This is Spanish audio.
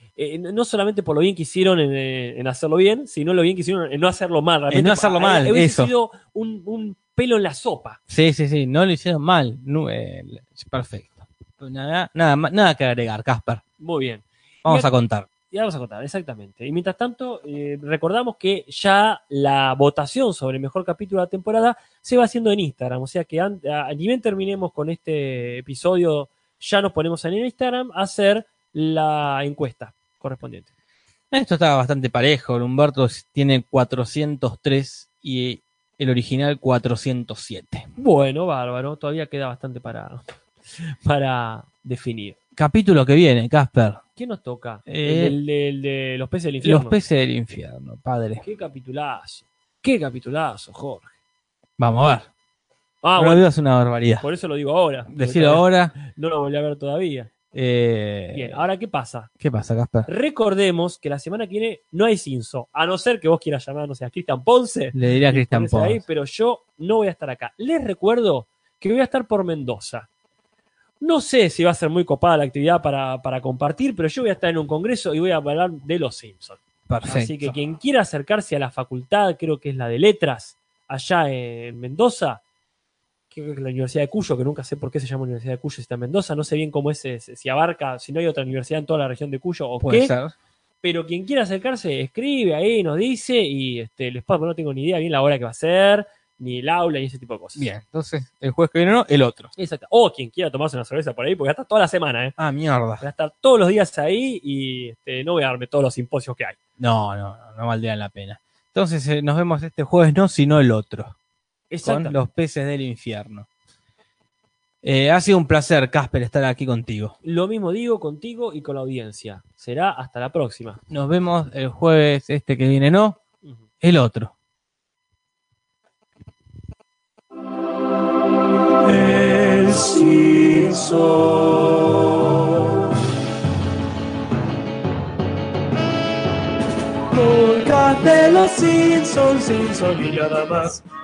eh, no solamente por lo bien que hicieron en, eh, en hacerlo bien, sino lo bien que hicieron en no hacerlo mal. realmente, no hacerlo eh, mal, hubiese eso. sido un, un pelo en la sopa. Sí, sí, sí, no lo hicieron mal. no, eh, perfecto. Pues Nada, nada, ma- nada que agregar, Casper. Muy bien. Vamos Bien. a contar. Ya vamos a contar, exactamente. Y mientras tanto, eh, recordamos que ya la votación sobre el mejor capítulo de la temporada se va haciendo en Instagram. O sea que an- a- ni bien terminemos con este episodio, ya nos ponemos en Instagram a hacer la encuesta correspondiente. Esto está bastante parejo. El Humberto tiene 403 y el original 407. Bueno, bárbaro, todavía queda bastante para, para definir. Capítulo que viene, Casper. ¿Qué nos toca? Eh, el, del- el de los peces del infierno. Los peces del infierno, padre. Qué capitulazo. Qué capitulazo, Jorge. Vamos a ver. Ah, no bueno, lo digas una barbaridad. por eso lo digo ahora. porque Decirlo todavía ahora. No lo volví a ver todavía. eh, Bien, ahora, ¿qué pasa? ¿Qué pasa, Casper? Recordemos que la semana que viene no hay Cinso, a no ser que vos quieras llamar, no sé, a Cristian Ponce. Le diré a Cristian ponerse ahí, Pons. pero yo no voy a estar acá. Les recuerdo que voy a estar por Mendoza. No sé si va a ser muy copada la actividad para, para compartir, pero yo voy a estar en un congreso y voy a hablar de los Simpsons. Perfecto. Así que quien quiera acercarse a la facultad, creo que es la de letras, allá en Mendoza, creo que es la Universidad de Cuyo, que nunca sé por qué se llama Universidad de Cuyo si está en Mendoza, no sé bien cómo es, eh, si abarca, si no hay otra universidad en toda la región de Cuyo o Puede qué ser. pero quien quiera acercarse, escribe ahí, nos dice, y este, les paso, no tengo ni idea bien la hora que va a ser, ni el aula, ni ese tipo de cosas. Bien, entonces el jueves que viene no, el otro. Exacto. O quien quiera tomarse una cerveza por ahí, porque va a estar toda la semana, ¿eh? Ah, mierda. Voy a estar todos los días ahí y este, no voy a darme todos los simposios que hay. No, no, no, no valdrían la pena. Entonces eh, nos vemos este jueves, no, sino el otro, Exacto. con los peces del infierno. Eh, ha sido un placer, Casper, estar aquí contigo. Lo mismo digo contigo y con la audiencia. Será hasta la próxima. Nos vemos el jueves este que viene, no, el otro. El Simpson. Podcast de los Simpsons, Simpson y nada más.